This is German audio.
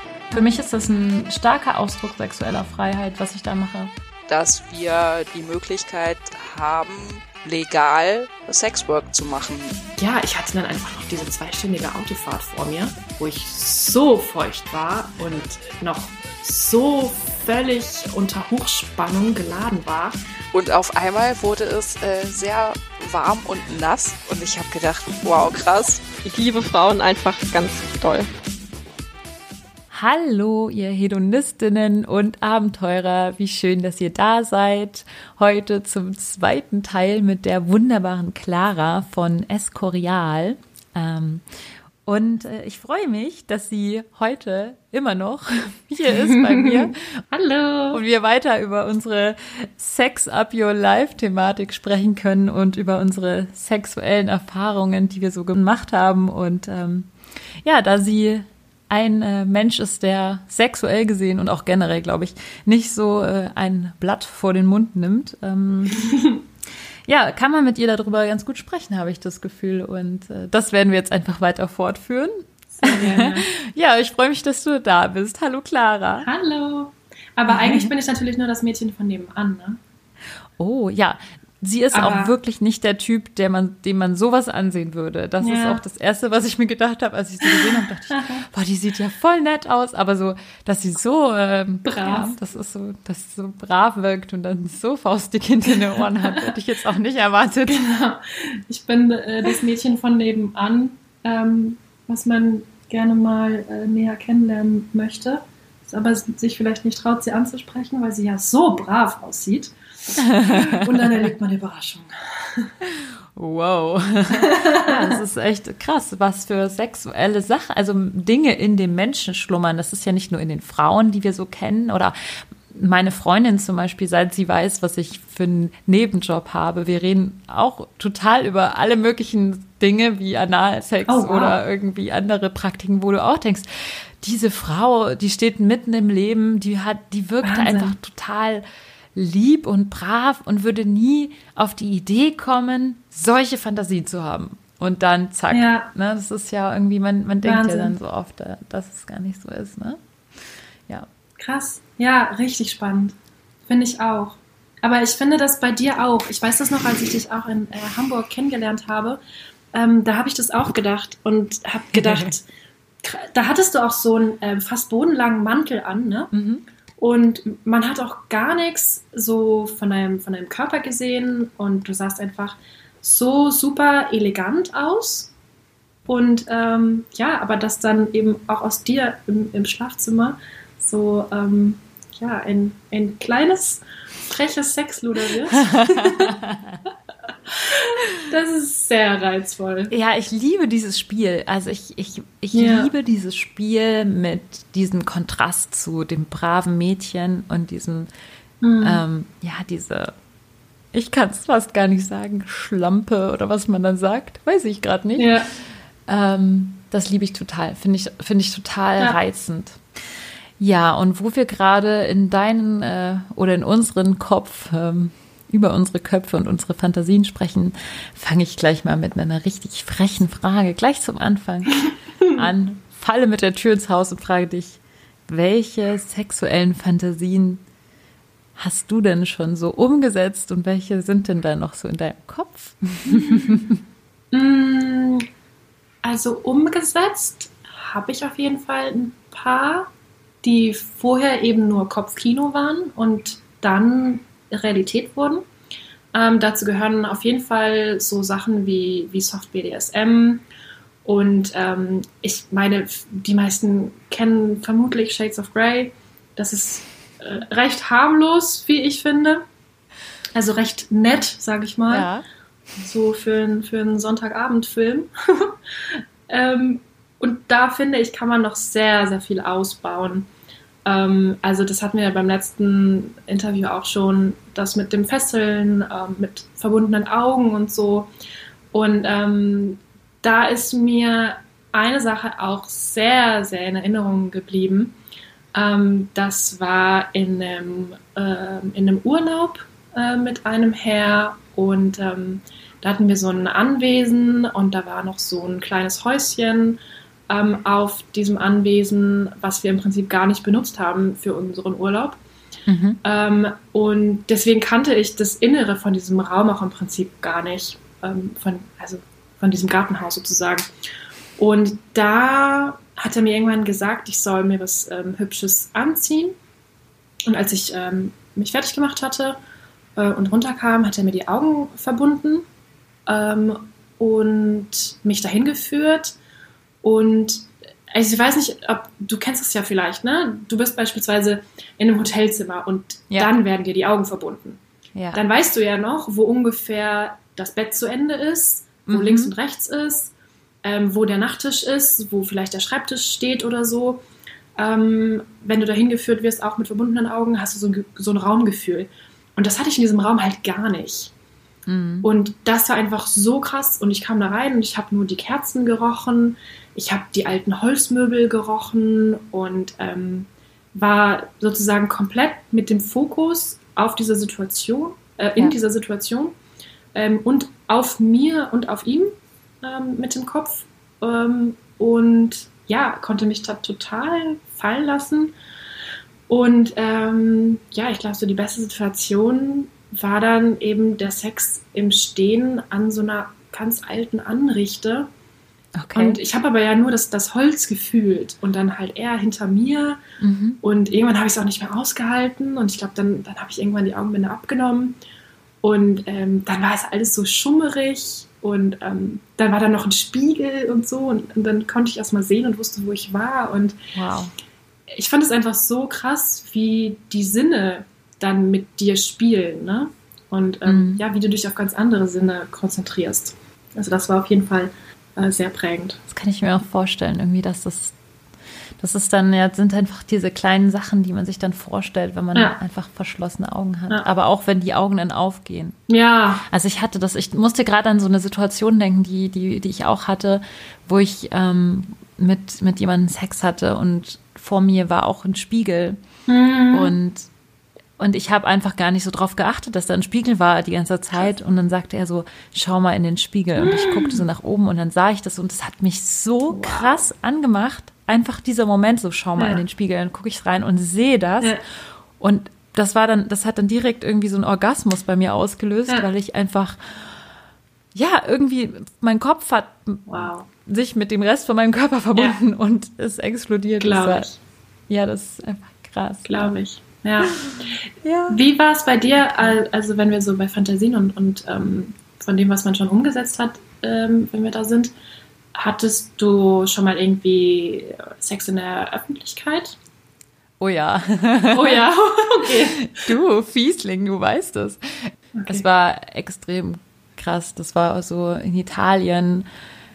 Für mich ist das ein starker Ausdruck sexueller Freiheit, was ich da mache. Dass wir die Möglichkeit haben, legal Sexwork zu machen. Ja, ich hatte dann einfach noch diese zweistündige Autofahrt vor mir, wo ich so feucht war und noch so völlig unter Hochspannung geladen war. Und auf einmal wurde es äh, sehr warm und nass und ich habe gedacht, wow, krass. Ich liebe Frauen einfach ganz doll. Hallo, ihr Hedonistinnen und Abenteurer. Wie schön, dass ihr da seid. Heute zum zweiten Teil mit der wunderbaren Clara von Escorial. Ähm, und äh, ich freue mich, dass sie heute immer noch hier ist bei mir. Hallo. Und wir weiter über unsere Sex Up Your Life Thematik sprechen können und über unsere sexuellen Erfahrungen, die wir so gemacht haben. Und ähm, ja, da sie ein äh, Mensch ist, der sexuell gesehen und auch generell, glaube ich, nicht so äh, ein Blatt vor den Mund nimmt. Ähm, ja, kann man mit ihr darüber ganz gut sprechen, habe ich das Gefühl. Und äh, das werden wir jetzt einfach weiter fortführen. Ja, ich freue mich, dass du da bist. Hallo Clara. Hallo. Aber eigentlich bin ich natürlich nur das Mädchen von nebenan, ne? Oh, ja. Sie ist Aber- auch wirklich nicht der Typ, der man, dem man sowas ansehen würde. Das ist Ja. auch das Erste, was ich mir gedacht habe, als ich sie gesehen habe. Dachte ich, boah, die sieht ja voll nett aus, aber so, dass sie so ähm, Brav. Ja, das ist so, dass sie so brav wirkt und dann so faustig hinter den Ohren hat, hätte ich jetzt auch nicht erwartet. Genau. Ich bin äh, das Mädchen von nebenan, ähm, was man gerne mal äh, näher kennenlernen möchte, aber sich vielleicht nicht traut, sie anzusprechen, weil sie ja so brav aussieht. Und dann erlebt man eine Überraschung. Wow. ja, das ist echt krass, was für sexuelle Sachen, also Dinge in dem Menschen schlummern. Das ist ja nicht nur in den Frauen, die wir so kennen oder meine Freundin zum Beispiel, seit sie weiß, was ich für einen Nebenjob habe. Wir reden auch total über alle möglichen Dinge wie Analsex Oh, wow. oder irgendwie andere Praktiken, wo du auch denkst, diese Frau, die steht mitten im Leben, die hat, die wirkt Wahnsinn. einfach total lieb und brav und würde nie auf die Idee kommen, solche Fantasien zu haben. Und dann zack. Ja. Ne, das ist ja irgendwie, man, man denkt Wahnsinn. ja dann so oft, äh, dass es gar nicht so ist. Ne? Ja. Krass. Ja, richtig spannend. Finde ich auch. Aber ich finde das bei dir auch. Ich weiß das noch, als ich dich auch in äh, Hamburg kennengelernt habe. Ähm, da habe ich das auch gedacht und habe gedacht, da hattest du auch so einen ähm, fast bodenlangen Mantel an, ne? Mhm. Und man hat auch gar nichts so von deinem, von deinem Körper gesehen und du sahst einfach so super elegant aus. Und ähm, ja, aber dass dann eben auch aus dir im, im Schlafzimmer so ähm, ja, ein, ein kleines, freches Sexluder wird. das ist sehr reizvoll. Ja, ich liebe dieses Spiel. Also ich, ich, ich Ja. liebe dieses Spiel mit diesem Kontrast zu dem braven Mädchen und diesem, Mhm. ähm, ja, diese, ich kann es fast gar nicht sagen, Schlampe oder was man dann sagt. Weiß ich gerade nicht. Ja. Ähm, das liebe ich total. Finde ich, finde ich total Ja. reizend. Ja, und wo wir gerade in deinen äh, oder in unseren Kopf ähm, über unsere Köpfe und unsere Fantasien sprechen, fange ich gleich mal mit einer richtig frechen Frage gleich zum Anfang an. Falle mit der Tür ins Haus und frage dich, welche sexuellen Fantasien hast du denn schon so umgesetzt und welche sind denn da noch so in deinem Kopf? Mm, Also umgesetzt habe ich auf jeden Fall ein paar, die vorher eben nur Kopfkino waren und dann Realität wurden. Ähm, dazu gehören auf jeden Fall so Sachen wie, wie Soft BDSM. Und ähm, ich meine, die meisten kennen vermutlich Shades of Grey. Das ist äh, recht harmlos, wie ich finde. Also recht nett, sage ich mal Ja. so für, einen- für einen Sonntagabendfilm. ähm, und da finde ich, kann man noch sehr, sehr viel ausbauen. Ähm, also das hatten wir ja beim letzten Interview auch schon, das mit dem Fesseln, ähm, mit verbundenen Augen und so. Und ähm, da ist mir eine Sache auch sehr, sehr in Erinnerung geblieben. Ähm, das war in einem, ähm, in einem Urlaub äh, mit einem Herr und ähm, da hatten wir so ein Anwesen und da war noch so ein kleines Häuschen ähm, auf diesem Anwesen, was wir im Prinzip gar nicht benutzt haben für unseren Urlaub. Mhm. Ähm, und deswegen kannte ich das Innere von diesem Raum auch im Prinzip gar nicht, ähm, von, also von diesem Gartenhaus sozusagen. Und da hat er mir irgendwann gesagt, ich soll mir was ähm, Hübsches anziehen. Und als ich ähm, mich fertig gemacht hatte äh, und runterkam, hat er mir die Augen verbunden ähm, und mich dahin geführt. Und also ich weiß nicht, ob du kennst es ja vielleicht, ne? Du bist beispielsweise in einem Hotelzimmer und Ja. dann werden dir die Augen verbunden. Ja. Dann weißt du ja noch, wo ungefähr das Bett zu Ende ist, wo Mhm. links und rechts ist, ähm, wo der Nachttisch ist, wo vielleicht der Schreibtisch steht oder so. Ähm, wenn du dahin geführt wirst, auch mit verbundenen Augen, hast du so ein, so ein Raumgefühl. Und das hatte ich in diesem Raum halt gar nicht. Mhm. Und das war einfach so krass. Und ich kam da rein und ich habe nur die Kerzen gerochen. Ich habe die alten Holzmöbel gerochen und ähm, war sozusagen komplett mit dem Fokus auf diese Situation, äh, in Ja. dieser Situation ähm, und auf mir und auf ihm ähm, mit dem Kopf. Ähm, und ja, konnte mich da total fallen lassen. Und ähm, ja, ich glaube, so die beste Situation war dann eben der Sex im Stehen an so einer ganz alten Anrichte. Okay. Und ich habe aber ja nur das, das Holz gefühlt und dann halt er hinter mir. mhm. Und irgendwann habe ich es auch nicht mehr ausgehalten. Und ich glaube, dann, dann habe ich irgendwann die Augenbinde abgenommen. Und ähm, dann war es alles so schummerig. Und ähm, dann war da noch ein Spiegel und so. Und, und dann konnte ich erst mal sehen und wusste, wo ich war. Und Wow. ich fand es einfach so krass, wie die Sinne dann mit dir spielen, ne? Und ähm, Mhm. ja, wie du dich auf ganz andere Sinne konzentrierst. Also das war auf jeden Fall äh, sehr prägend. Das kann ich mir auch vorstellen, irgendwie, dass das, das ist dann, ja, sind einfach diese kleinen Sachen, die man sich dann vorstellt, wenn man Ja. einfach verschlossene Augen hat. Ja. Aber auch wenn die Augen dann aufgehen. Ja, Also ich hatte das, ich musste gerade an so eine Situation denken, die, die, die ich auch hatte, wo ich ähm, mit, mit jemandem Sex hatte und vor mir war auch ein Spiegel und und ich habe einfach gar nicht so drauf geachtet, dass da ein Spiegel war die ganze Zeit. Und dann sagte er so, schau mal in den Spiegel. Und ich guckte so nach oben und dann sah ich das und das hat mich so krass angemacht. Einfach dieser Moment, so schau mal Ja. in den Spiegel, dann gucke ich rein und sehe das. Ja. Und das war dann, das hat dann direkt irgendwie so einen Orgasmus bei mir ausgelöst, Ja. weil ich einfach, ja, irgendwie, mein Kopf hat wow, sich mit dem Rest von meinem Körper verbunden und es explodiert. Glaube ich, Ja, das ist einfach krass. glaube ich. Ja. Ja. Wie war es bei dir, al- also wenn wir so bei Fantasien und, und ähm, von dem, was man schon umgesetzt hat, ähm, wenn wir da sind, hattest du schon mal irgendwie Sex in der Öffentlichkeit? Oh ja. Oh ja, okay. Du, Fiesling, du weißt es. Es war extrem krass. Das war so in Italien.